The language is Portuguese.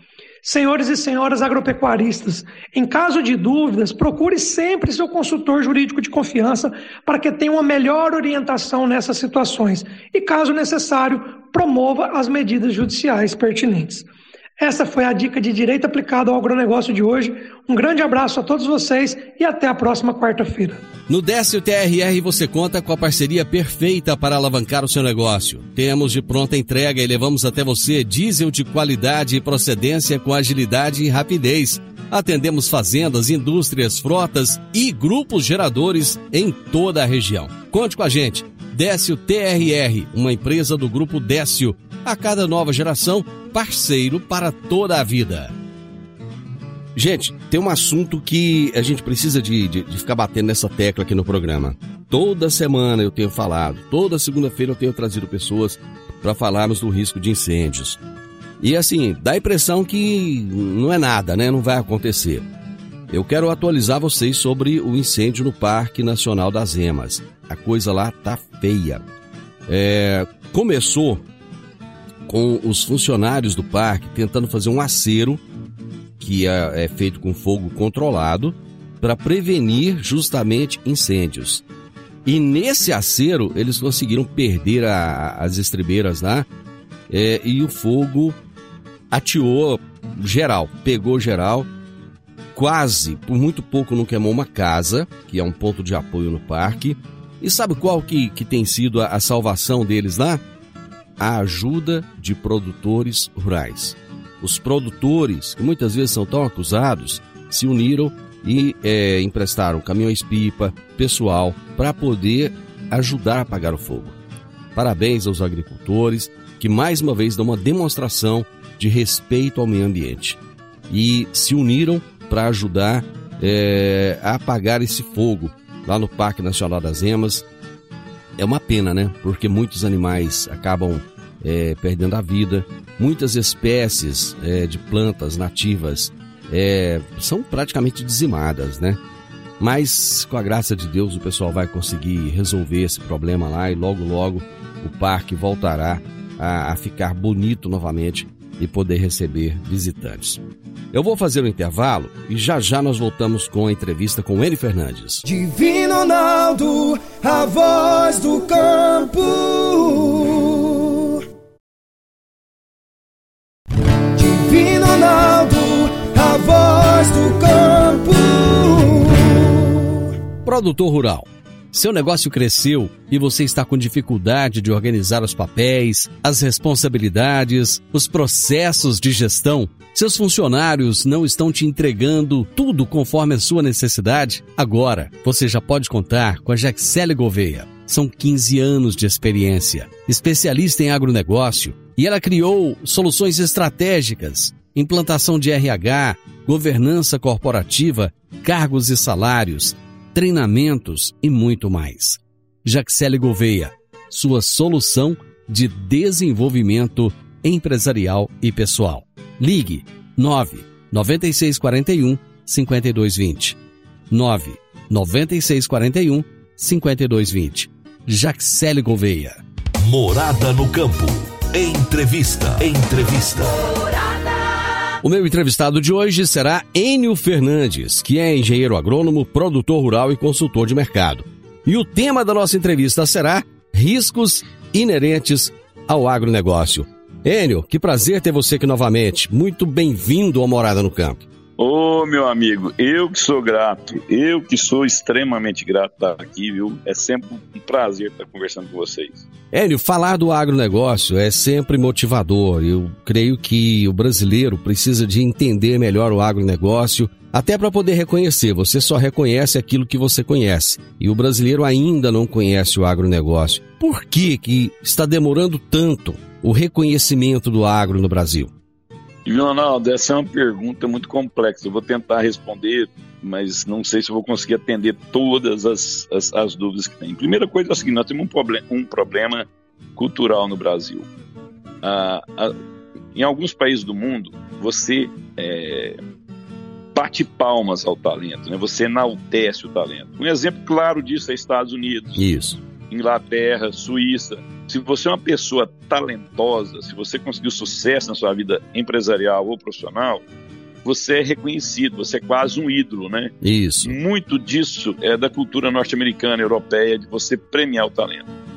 Senhores e senhoras agropecuaristas, em caso de dúvidas, procure sempre seu consultor jurídico de confiança para que tenha uma melhor orientação nessas situações e, caso necessário, promova as medidas judiciais pertinentes. Essa foi a dica de direito aplicado ao agronegócio de hoje. Um grande abraço a todos vocês e até a próxima quarta-feira. No Décio TRR você conta com a parceria perfeita para alavancar o seu negócio. Temos de pronta entrega e levamos até você diesel de qualidade e procedência com agilidade e rapidez. Atendemos fazendas, indústrias, frotas e grupos geradores em toda a região. Conte com a gente. Décio TRR, uma empresa do grupo Décio. A cada nova geração, parceiro para toda a vida. Gente, tem um assunto que a gente precisa de, de, de, ficar batendo nessa tecla aqui no programa. Toda semana eu tenho falado, toda segunda-feira eu tenho trazido pessoas para falarmos do risco de incêndios. E assim, dá a impressão que não é nada, né? Não vai acontecer. Eu quero atualizar vocês sobre o incêndio no Parque Nacional das Emas. A coisa lá tá feia. É, começou com os funcionários do parque tentando fazer um acero que é, é feito com fogo controlado para prevenir justamente incêndios. E nesse acero eles conseguiram perder a, as estribeiras lá é, e o fogo ateou geral, pegou geral, quase, por muito pouco não queimou uma casa, que é um ponto de apoio no parque. E sabe qual que, que tem sido a, a salvação deles lá? A ajuda de produtores rurais. Os produtores, que muitas vezes são tão acusados, se uniram e é, emprestaram caminhões-pipa, pessoal, para poder ajudar a apagar o fogo. Parabéns aos agricultores que mais uma vez dão uma demonstração de respeito ao meio ambiente e se uniram para ajudar é, a apagar esse fogo lá no Parque Nacional das Emas, é uma pena, né? Porque muitos animais acabam é, perdendo a vida, muitas espécies é, de plantas nativas é, são praticamente dizimadas, né? Mas com a graça de Deus o pessoal vai conseguir resolver esse problema lá e logo logo o parque voltará a, a ficar bonito novamente e poder receber visitantes. Eu vou fazer o um intervalo e já já nós voltamos com a entrevista com N Fernandes. Divino Ronaldo, a voz do campo. Divino Ronaldo, a voz do campo. Produtor Rural. Seu negócio cresceu e você está com dificuldade de organizar os papéis, as responsabilidades, os processos de gestão? Seus funcionários não estão te entregando tudo conforme a sua necessidade? Agora, você já pode contar com a Jaxele Gouveia. São 15 anos de experiência, especialista em agronegócio, e ela criou soluções estratégicas, implantação de RH, governança corporativa, cargos e salários, treinamentos e muito mais. Jaxele Gouveia, sua solução de desenvolvimento empresarial e pessoal. Ligue 9 9641 5220. 9 9641 5220. Jaxele Gouveia. Morada no campo. Entrevista. Entrevista. O meu entrevistado de hoje será Enio Fernandes, que é engenheiro agrônomo, produtor rural e consultor de mercado. E o tema da nossa entrevista será riscos inerentes ao agronegócio. Enio, que prazer ter você aqui novamente. Muito bem-vindo ao Morada no Campo. Ô, meu amigo, eu que sou grato, eu que sou extremamente grato estar aqui, viu? É sempre um prazer estar conversando com vocês. Hélio, falar do agronegócio é sempre motivador. Eu creio que o brasileiro precisa de entender melhor o agronegócio, até para poder reconhecer. Você só reconhece aquilo que você conhece. E o brasileiro ainda não conhece o agronegócio. Por que, que está demorando tanto o reconhecimento do agro no Brasil? Leonardo, essa é uma pergunta muito complexa. Eu vou tentar responder, mas não sei se eu vou conseguir atender todas as, as, as dúvidas que tem. Primeira coisa é a seguinte: nós temos um, problem, um problema cultural no Brasil. Ah, ah, em alguns países do mundo, você é, bate palmas ao talento, né? você enaltece o talento. Um exemplo claro disso é Estados Unidos. Isso. Inglaterra, Suíça. Se você é uma pessoa talentosa, se você conseguiu sucesso na sua vida empresarial ou profissional, você é reconhecido, você é quase um ídolo, né? Isso. Muito disso é da cultura norte-americana, europeia, de você premiar o talento.